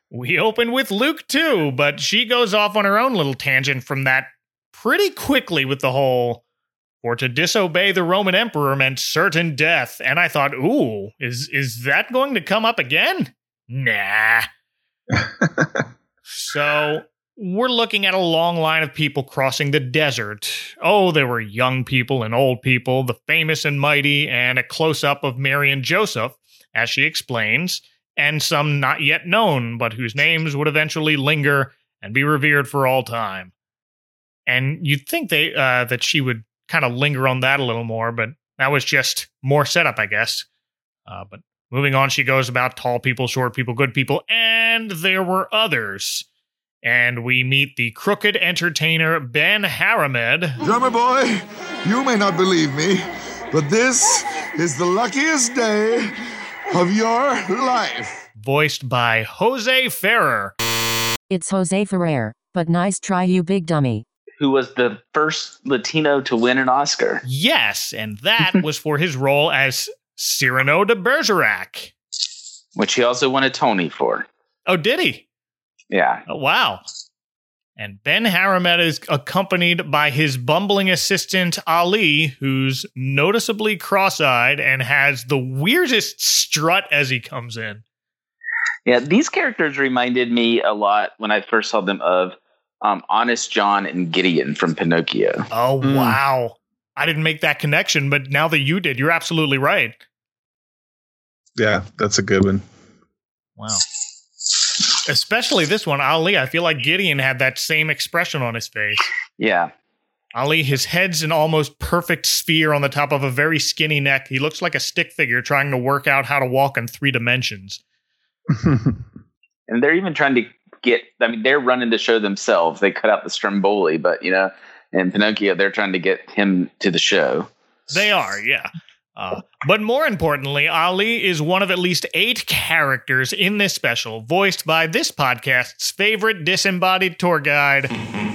We open with Luke too, but she goes off on her own little tangent from that pretty quickly with the whole for to disobey the Roman emperor meant certain death. And I thought, ooh, is is that going to come up again? Nah. So we're looking at a long line of people crossing the desert. Oh, there were young people and old people, the famous and mighty, and a close up of Mary and Joseph, as she explains, and some not yet known, but whose names would eventually linger and be revered for all time. And you'd think they uh, that she would kind of linger on that a little more, but that was just more setup, I guess. Uh, but moving on, she goes about tall people, short people, good people, and there were others and we meet the crooked entertainer Ben Haramed. Drummer boy, you may not believe me, but this is the luckiest day of your life. Voiced by Jose Ferrer. It's Jose Ferrer, but nice try, you big dummy. Who was the first Latino to win an Oscar? Yes, and that was for his role as Cyrano de Bergerac. Which he also won a Tony for. Oh, did he? Yeah. Oh, wow. And Ben Haramed is accompanied by his bumbling assistant Ali, who's noticeably cross eyed and has the weirdest strut as he comes in. Yeah, these characters reminded me a lot when I first saw them of um, Honest John and Gideon from Pinocchio. Oh, Mm. wow. I didn't make that connection, but now that you did, you're absolutely right. Yeah, that's a good one. Wow. Especially this one, Ali. I feel like Gideon had that same expression on his face. Yeah. Ali, his head's an almost perfect sphere on the top of a very skinny neck. He looks like a stick figure trying to work out how to walk in three dimensions. And they're even trying to get, I mean, they're running the show themselves. They cut out the Stromboli, but, you know, in Pinocchio, they're trying to get him to the show. They are, yeah. Uh, but more importantly, Ali is one of at least eight characters in this special, voiced by this podcast's favorite disembodied tour guide,